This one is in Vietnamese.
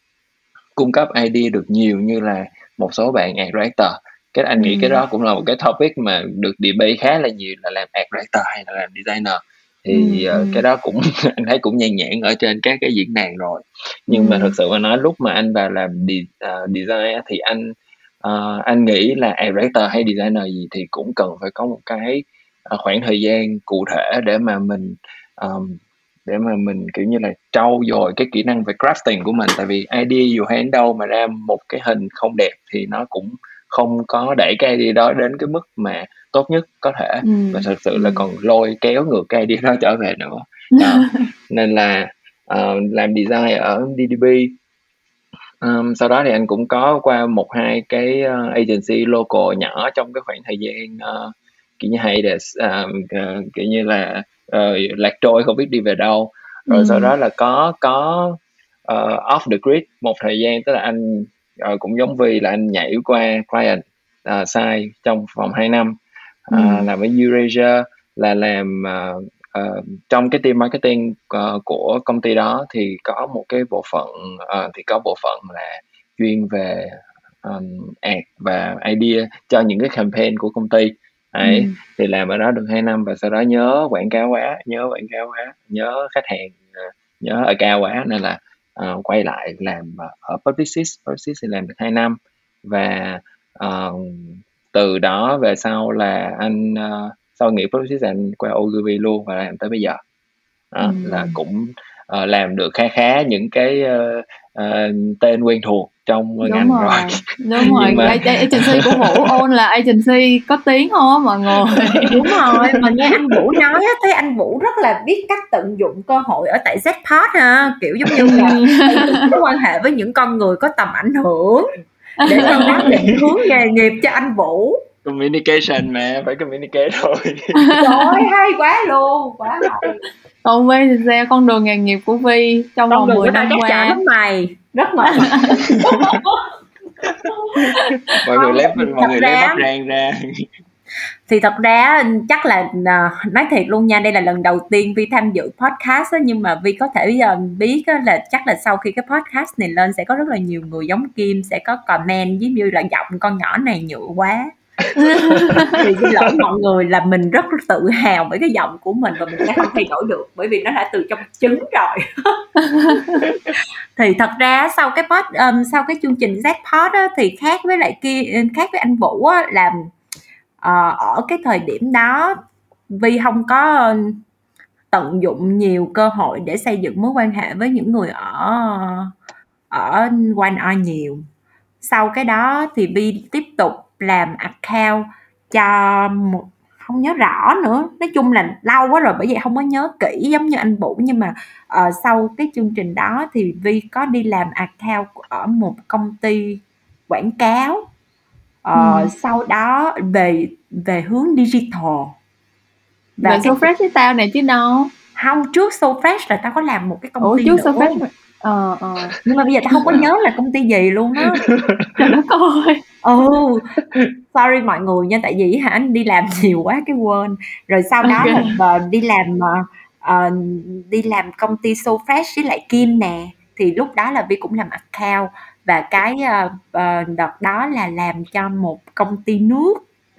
cung cấp idea được nhiều như là một số bạn art director cái anh nghĩ cái đó cũng là một cái topic mà được debate khá là nhiều là làm art director hay là làm designer. Thì uh, cái đó cũng anh thấy cũng nhan nhản ở trên các cái diễn đàn rồi. Nhưng mà thật sự mà nói lúc mà anh vào làm đi, uh, design thì anh uh, anh nghĩ là art director hay designer gì thì cũng cần phải có một cái uh, khoảng thời gian cụ thể để mà mình um, để mà mình kiểu như là trau dồi cái kỹ năng về crafting của mình. Tại vì idea dù hay đến đâu mà ra một cái hình không đẹp thì nó cũng không có đẩy cái idea đó đến cái mức mà tốt nhất có thể ừ. và thật sự là còn lôi kéo ngược cái idea đó trở về nữa đó. nên là uh, làm design ở DDB um, sau đó thì anh cũng có qua một hai cái uh, agency local nhỏ trong cái khoảng thời gian uh, kiểu như hay để uh, uh, kiểu như là uh, lạc trôi không biết đi về đâu rồi ừ. sau đó là có có uh, off the grid một thời gian tức là anh uh, cũng giống vì là anh nhảy qua client uh, side trong vòng 2 năm uh, ừ. làm với Eurasia là làm uh, uh, trong cái team marketing uh, của công ty đó thì có một cái bộ phận uh, thì có bộ phận là chuyên về um, ad và idea cho những cái campaign của công ty ấy ừ. thì làm ở đó được 2 năm và sau đó nhớ quảng cáo quá nhớ quảng cáo quá nhớ khách hàng nhớ ở cao quá nên là uh, quay lại làm ở Publicis Publicis thì làm được 2 năm và uh, từ đó về sau là anh uh, sau nghỉ Public anh qua Ogilvy luôn và làm tới bây giờ đó, ừ. là cũng uh, làm được khá khá những cái uh, uh, tên quen thuộc trong đúng ngành rồi. rồi. đúng rồi. mà... agency của Vũ ôn là agency có tiếng không á mọi người? Đúng rồi mà nghe anh Vũ nói á thấy anh Vũ rất là biết cách tận dụng cơ hội ở tại Zpod ha. Kiểu giống như là có quan hệ với những con người có tầm ảnh hưởng để đó định hướng nghề nghiệp cho anh Vũ communication mà phải communicate thôi. Trời hay quá luôn quá hay. Còn Vi thì sao? Con đường nghề nghiệp của Vi trong vòng 10 năm qua. lắm mày rất mà mọi người lấy mọi người lấy bắt rang ra. Thì thật ra chắc là à, nói thiệt luôn nha đây là lần đầu tiên vi tham dự podcast đó, nhưng mà vi có thể uh, biết là chắc là sau khi cái podcast này lên sẽ có rất là nhiều người giống kim sẽ có comment giống như là giọng con nhỏ này nhựa quá thì xin lỗi mọi người là mình rất tự hào với cái giọng của mình và mình sẽ không thay đổi được bởi vì nó đã từ trong trứng rồi. Thì thật ra sau cái pod um, sau cái chương trình Z pod á, thì khác với lại kia ừ, khác với anh Vũ á, là uh, ở cái thời điểm đó Vi không có tận dụng nhiều cơ hội để xây dựng mối quan hệ với những người ở ở quanh o nhiều. Sau cái đó thì Vi tiếp tục làm account cho một không nhớ rõ nữa. Nói chung là lâu quá rồi bởi vậy không có nhớ kỹ giống như anh Vũ. Nhưng mà uh, sau cái chương trình đó thì Vi có đi làm account ở một công ty quảng cáo. Uh, ừ. sau đó về về hướng digital. Và về cái... So Fresh với tao này chứ đâu? Không trước So Fresh là tao có làm một cái công Ủa, ty trước nữa. So Fresh ờ ờ. Nhưng mà bây giờ tao không có nhớ là công ty gì luôn đó trời đất ơi. Ừ. Sorry mọi người nha tại vì hả anh đi làm nhiều quá cái quên. Rồi sau đó okay. là uh, đi làm uh, đi làm công ty so fresh với lại kim nè. Thì lúc đó là vi cũng làm account và cái uh, uh, đợt đó là làm cho một công ty nước